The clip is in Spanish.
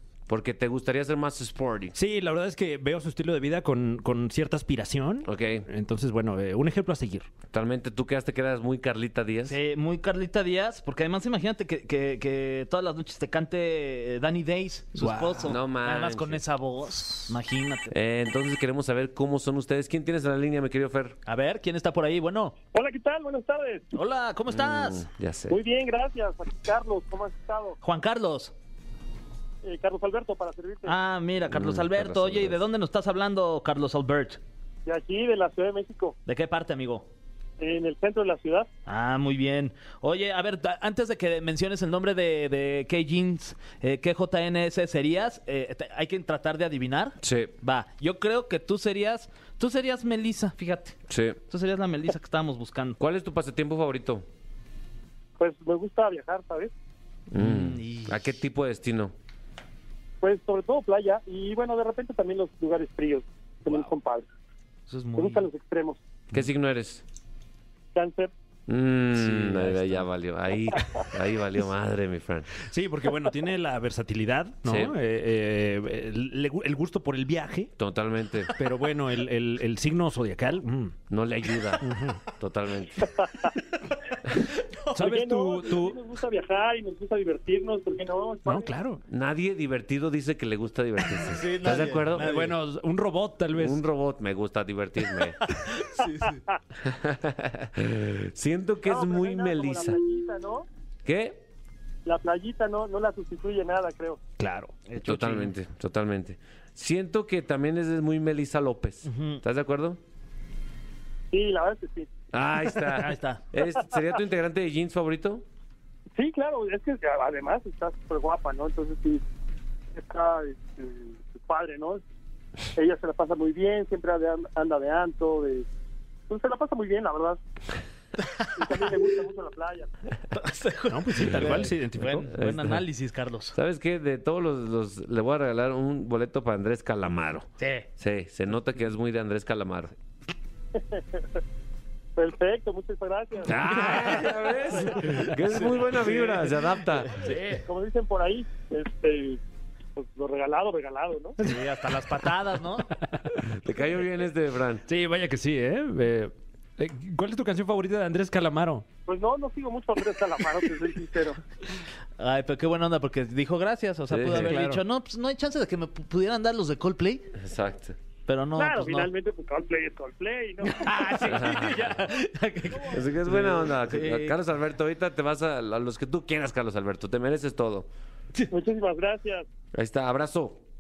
porque te gustaría ser más sporty. Sí, la verdad es que veo su estilo de vida con, con cierta aspiración. Ok, Entonces, bueno, eh, un ejemplo a seguir. totalmente tú quedaste que eras muy Carlita Díaz. Sí, muy Carlita Díaz, porque además imagínate que, que- que todas las noches te cante eh, Danny Days, su Guau, esposo. no Además manches. con esa voz, imagínate. Eh, entonces queremos saber cómo son ustedes. ¿Quién tienes en la línea, mi querido Fer? A ver, ¿quién está por ahí? Bueno, Hola, ¿qué tal? Buenas tardes. hola, ¿cómo estás? Mm, ya sé. Muy bien, gracias. Aquí Carlos, ¿cómo has estado? Juan Carlos. Eh, Carlos Alberto, para servirte. Ah, mira, Carlos Mm, Alberto. Carlos Oye, ¿y de Alberto. dónde nos estás hablando, Carlos Alberto? De aquí, de la Ciudad de México, ¿De qué parte, amigo? en el centro de la ciudad. Ah, muy bien. Oye, a ver, ta- antes de que menciones el nombre de, de qué jeans, eh, qué JNS serías, eh, te- hay que tratar de adivinar. Sí, Va, yo creo que tú serías, tú serías Melissa, fíjate. sí. Tú serías la Melissa que estábamos buscando. ¿Cuál es tu pasatiempo favorito? Pues me gusta viajar, ¿sabes? Mm, Mm, y- ¿A qué tipo de destino? Pues sobre todo playa y bueno, de repente también los lugares fríos con mis compadres. Eso es Me muy... gustan los extremos. ¿Qué signo eres? Cáncer, Mm, Sí, ahí ahí está. ya valió. Ahí, ahí valió madre, mi friend. Sí, porque bueno, tiene la versatilidad, ¿no? Sí. Eh, eh, el, el gusto por el viaje, Totalmente. pero bueno, el, el- el signo zodiacal. mm. No le ayuda. Totalmente. ¿por ¿Sabes qué tú? no? Sí, Nos gusta viajar y nos gusta divertirnos, ¿por qué no? No, claro. Nadie divertido dice que le gusta divertirse. ¿Estás de acuerdo? Eh, Bueno, un robot tal pues- vez. Un robot me gusta divertirme. Siento que No, es pero no muy hay nada como Melissa. La playita, ¿no? ¿Qué? La playita no, no la sustituye nada, creo. Claro. Totalmente, totalmente. Siento que también es muy Melissa López. ¿Estás de acuerdo? Sí, la verdad es que sí. Ahí está. Ahí está. Es- ¿Sería tu integrante de jeans favorito? Sí, claro, es que además está súper guapa, ¿no? Entonces sí, está este, padre, ¿no? Ella se la pasa muy bien, siempre anda de- anda de anto, de... Pues se la pasa muy bien, la verdad. Y también le gusta mucho la playa. No, pues sí, tal cual se identificó. Este. Buen, buen está. análisis, Carlos. ¿Sabes qué? De todos los, los- Le voy a regalar un boleto para Andrés Calamaro. Sí. Sí, se nota que es muy de Andrés Calamaro. Perfecto, muchas gracias. ¡Ah! ¿Ya ves? Que es muy buena vibra, se adapta. Como dicen por ahí, este, pues, lo regalado, regalado, ¿no? Sí, hasta las patadas, ¿no? Te cayó bien este, Fran. Sí, vaya que sí, ¿eh? Eh, eh, ¿Cuál es tu canción favorita de Andrés Calamaro? Pues no, no sigo mucho a Andrés Calamaro, te soy sincero. Ay, pero qué buena onda, porque dijo gracias. O sea, Sí, pudo sí, haber claro. dicho, no, pues no hay chance de que me pu- pudieran dar los de Coldplay. Exacto. Pero no, claro, pues no. finalmente, pues Coldplay es Coldplay, ¿no? Ah, Así que es buena onda. Sí. Carlos Alberto, ahorita te vas a, a los que tú quieras, Carlos Alberto. Te mereces todo. Muchísimas gracias. Ahí está, abrazo.